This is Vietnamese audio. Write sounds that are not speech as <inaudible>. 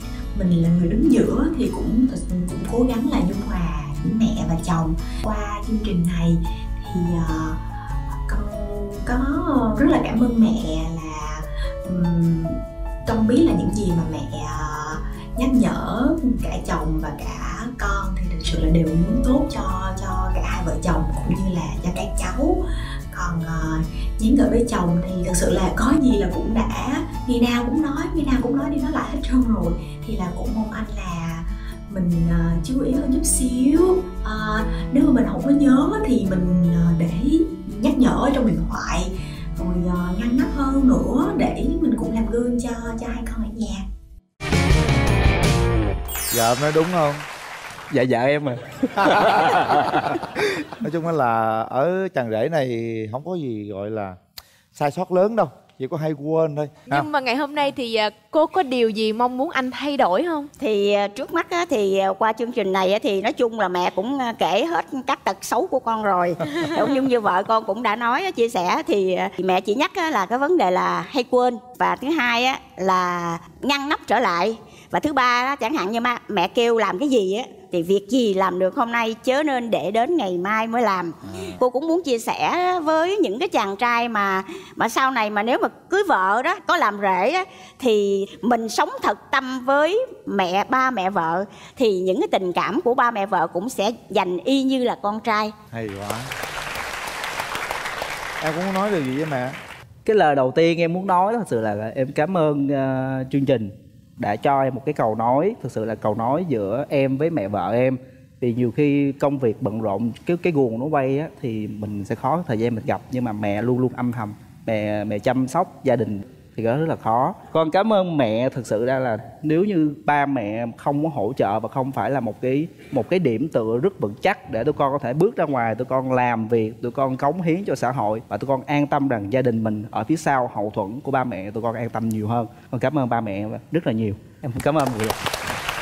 mình là người đứng giữa thì cũng thật cũng cố gắng là dung hòa giữa mẹ và chồng. Qua chương trình này thì uh, con có rất là cảm ơn mẹ là um, con biết là những gì mà mẹ ờ, nhắc nhở cả chồng và cả con. Thì thực sự là đều muốn tốt cho cho cả hai vợ chồng cũng như là cho các cháu còn uh, nhắn gửi với chồng thì thật sự là có gì là cũng đã. Ngày nào cũng nói ngày nào cũng nói đi nói lại hết trơn rồi. Thì là cũng mong anh là mình uh, chú ý hơn chút xíu. Uh, nếu mà mình không có nhớ thì mình uh, để nhắc nhở ở trong điện thoại. Rồi uh, ngăn nắp hơn nữa để mình cũng làm gương cho cho hai con ở nhà. Vợ em nói đúng không? Dạ dạ em à <laughs> nói chung là ở chàng rể này không có gì gọi là sai sót lớn đâu chỉ có hay quên thôi. Nhưng mà ngày hôm nay thì à, cô có điều gì mong muốn anh thay đổi không? Thì ờ, trước mắt á, thì ờ, qua chương trình này á, thì nói chung là mẹ cũng kể hết các tật xấu của con rồi. <laughs> Cũng như như vợ con cũng đã nói chia sẻ thì mẹ chỉ nhắc á, là cái vấn đề là hay quên. Và thứ hai á, là ngăn nắp trở lại. Và thứ ba chẳng hạn như mẹ kêu làm cái gì á thì việc gì làm được hôm nay chớ nên để đến ngày mai mới làm. Cô cũng muốn chia sẻ với những cái chàng trai mà mà sau này mà nếu mà cưới vợ đó có làm rể á thì mình sống thật tâm với mẹ ba mẹ vợ thì những cái tình cảm của ba mẹ vợ cũng sẽ dành y như là con trai. Hay quá. Em cũng muốn nói điều gì với mẹ? Cái lời đầu tiên em muốn nói thật sự là, em cảm ơn ờ, chương trình đã cho em một cái cầu nói thực sự là cầu nói giữa em với mẹ vợ em. Vì nhiều khi công việc bận rộn, cái cái guồng nó quay á, thì mình sẽ khó thời gian mình gặp, nhưng mà mẹ luôn luôn âm thầm. Mẹ mẹ chăm sóc gia đình thì đó rất là khó. Con cảm ơn mẹ thực sự ra là nếu như ba mẹ không có hỗ trợ và không phải là một cái một cái điểm tựa rất vững chắc để tụi con có thể bước ra ngoài, tụi con làm việc, tụi con cống hiến cho xã hội và tụi con an tâm rằng gia đình mình ở phía sau hậu thuẫn của ba mẹ tụi con an tâm nhiều hơn. Con cảm ơn ba mẹ rất là nhiều. Em cảm ơn mọi người.